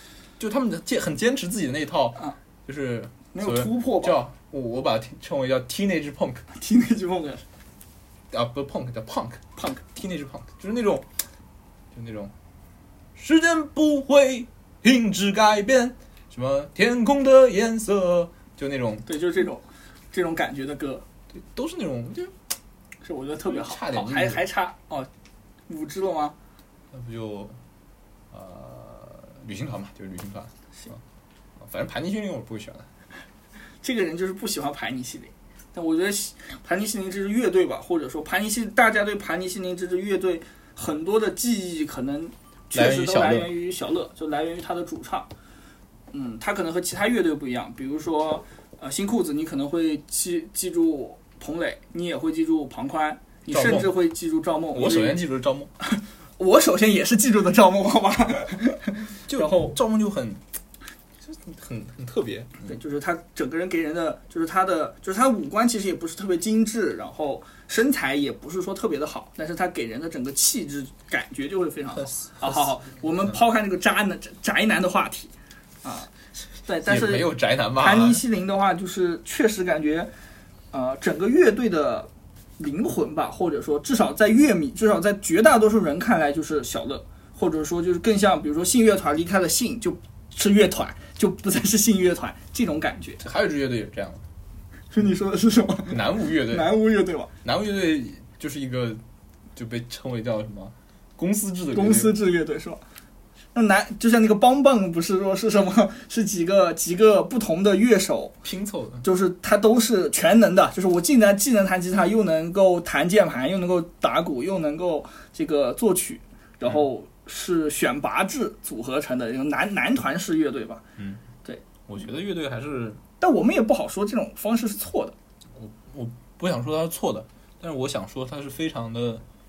就他们的坚很坚持自己的那一套，啊就是没有突破吧。叫我我把它称为叫 teenage punk 听那句梦的啊，不是 punk 叫 punk punk teenage punk，就是那种就那种时间不会停止改变，什么天空的颜色，就那种。对，就是这种这种感觉的歌，对，都是那种就是我觉得特别好，差点好意思还还差哦，五支了吗？那不就呃旅行团嘛，就是旅行团。行啊，啊反正盘尼西林我是不会选的。这个人就是不喜欢盘尼西林。但我觉得西盘尼西林这支乐队吧，或者说盘尼西，大家对盘尼西林这支乐队很多的记忆可能确实都来来源源于小乐，就来源于他的主唱。嗯，他可能和其他乐队不一样，比如说呃新裤子，你可能会记记住彭磊，你也会记住庞宽，你赵甚梦至会记住赵梦。我首先记住是赵梦， 我首先也是记住的赵梦，好吧？就然后赵梦就很就是很很特别。对，就是他整个人给人的，就是他的，就是他五官其实也不是特别精致，然后身材也不是说特别的好，但是他给人的整个气质感觉就会非常好很。啊，好好，我们抛开那个渣男宅男的话题啊，对，但也没是有宅男吧？盘尼西林的话，就是确实感觉，呃，整个乐队的灵魂吧，或者说至少在乐迷，至少在绝大多数人看来就是小乐，或者说就是更像，比如说信乐团离开了信，就是乐团，就不再是信乐团这种感觉。还有一支乐队也是这样是你说的是什么？的，南无乐队。南无乐队吧，南无乐队就是一个就被称为叫什么公司制的乐队公司制乐队是吧？那南就像那个邦邦，不是说是什么？是几个几个不同的乐手，拼凑的。就是他都是全能的，就是我既能既能弹吉他，又能够弹键盘，又能够打鼓，又能够这个作曲，然后是选拔制组合成的，这种男男团式乐队吧。我觉得乐队还是但我们也不好说这种方式是错的，不想说它是错的，但是我想说它是非常的